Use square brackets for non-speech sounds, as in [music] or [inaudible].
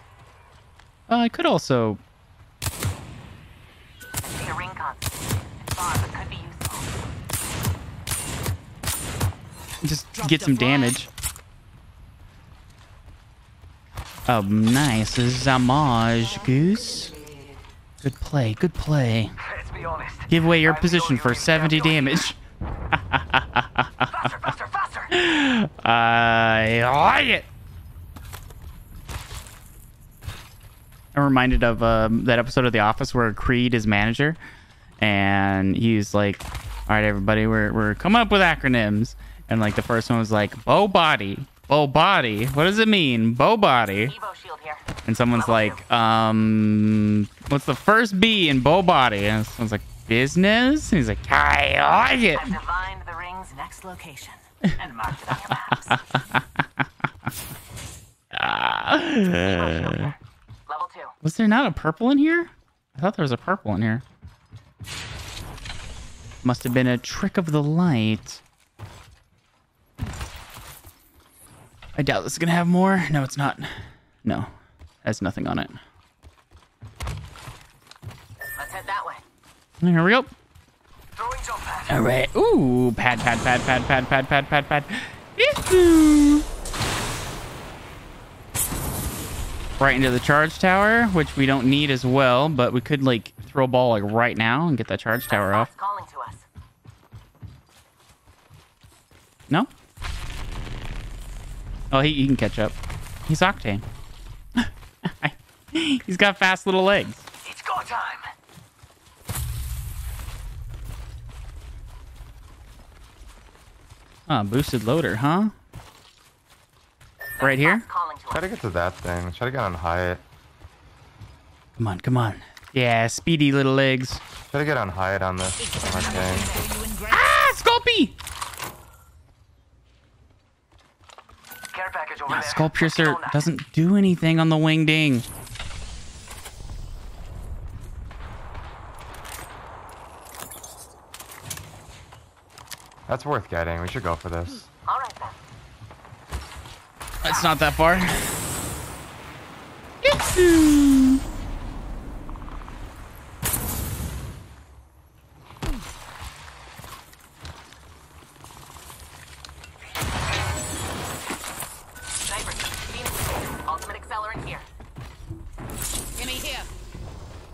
Uh, I could also. See a ring constant. It's far, but could be useful. Just Drop get some damage. Oh, nice. Zamage, Goose. Good play, good play. Give away your position for 70 damage. Faster, faster, faster! I like it. I'm reminded of um, that episode of The Office where Creed is manager, and he's like, "All right, everybody, we're we're coming up with acronyms." And like the first one was like "bow body." Bow body. What does it mean? Bow body. Evo shield here. And someone's like, um, what's the first B in bow body? And someone's like, business. And he's like, I like it. I've divined the ring's next location and marked it on your maps. [laughs] Level two. Was there not a purple in here? I thought there was a purple in here. Must have been a trick of the light. I doubt this is gonna have more. No, it's not. No, has nothing on it. Let's head that way. Here we go. Throwing jump pad. All right. Ooh, pad, pad, pad, pad, pad, pad, pad, pad, pad. Right into the charge tower, which we don't need as well, but we could like throw a ball like right now and get that charge tower off. It's calling to us. No? Oh, he, he can catch up. He's Octane. [laughs] He's got fast little legs. It's go time. Ah, boosted loader, huh? Right here? It's calling to Try to get to that thing. Try to get on Hyatt. Come on, come on. Yeah, speedy little legs. Try to get on Hyatt on this. Okay. for you and Grace. Ah, Sculpey! Care package over Ah, there. Skull Piercer Let's go now. doesn't do anything on the wing ding. That's worth getting. We should go for this. All right then. It's not that far. Sniper, Phoenix, ultimate accelerant here. Gimme here.